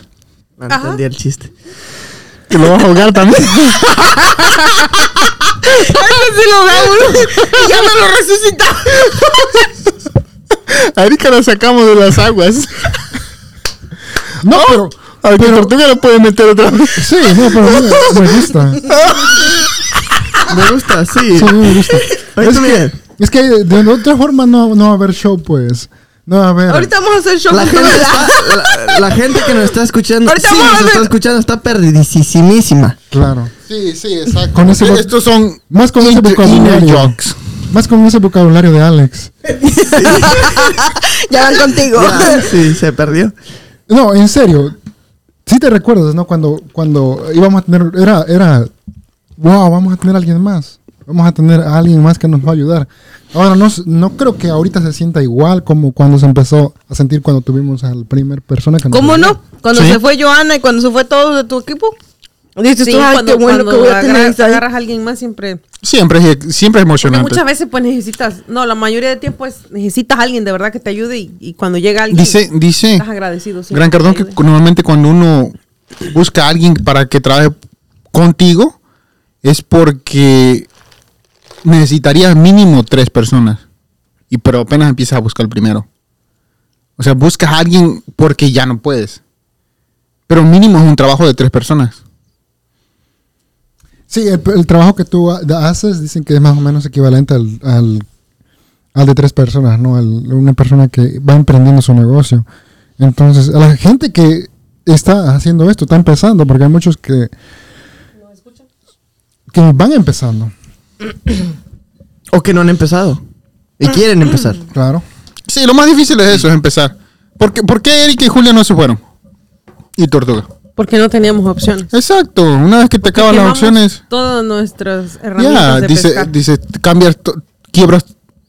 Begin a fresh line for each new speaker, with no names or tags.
No entendí el chiste.
Que lo vas a ahogar también.
Este se lo da uno y ya no lo resucita.
A Erika la sacamos de las aguas.
No, pero.
A la tortuga la puede meter otra vez.
Sí, no, pero me, me gusta.
Me gusta, sí.
Sí, me gusta.
Ahorita
Es que,
bien.
es que de, de otra forma no, no va a haber show, pues. No va a haber.
Ahorita vamos a hacer show
La
con
gente,
Pamela.
está, la, la gente que nos está escuchando,
Ahorita
sí,
vamos a
nos está
hacer-
escuchando, está perdidísima.
Claro.
Sí, sí, exacto.
Con ese-
Estos son
Más con ese
inter- inner
vocabulario.
jokes.
Más con ese vocabulario de Alex.
Ya van contigo.
Sí, se perdió.
No, en serio. Sí te recuerdas, ¿no? Cuando, cuando íbamos a tener, era, era, wow, vamos a tener a alguien más. Vamos a tener a alguien más que nos va a ayudar. Ahora, no, s- no creo que ahorita se sienta igual como cuando se empezó a sentir cuando tuvimos a la primera persona que nos
¿Cómo
ayudó.
no? Cuando
Sí.
se fue Joana y cuando se fue todo de tu equipo. Dices
Sí,
tú, ay,
cuando,
qué bueno que
cuando
voy a tener
agarras,
esa-
agarras a alguien más siempre.
Siempre es, siempre es
Porque
emocionante.
muchas veces pues necesitas, no, la mayoría de tiempo es necesitas a alguien de verdad que te ayude y, y cuando llega alguien
Dice, dice
estás agradecido. sí,
Gran
que te
Cardón que
ayude.
normalmente cuando uno busca a alguien para que trabaje contigo es porque necesitarías mínimo tres personas. Y pero apenas empiezas a buscar el primero. O sea, buscas a alguien porque ya no puedes. Pero mínimo es un trabajo de tres personas.
Sí, el, el trabajo que tú ha- da- haces dicen que es más o menos equivalente al, al, al de tres personas, ¿no? Al- una persona que va emprendiendo su negocio. Entonces, a la gente que está haciendo esto, está empezando, porque hay muchos que... Que van empezando.
O que no han empezado. Y quieren empezar.
Claro.
Sí, lo más difícil es eso, es empezar. ¿Por qué, por qué Eric y Julia no se fueron? Y Tortuga.
Porque no teníamos opciones.
Exacto, una vez que te acaban las
Quemamos
opciones.
Todas nuestras
Ya,
herramientas. de
dice,
pescar.
dice, cambias, to- quiebras,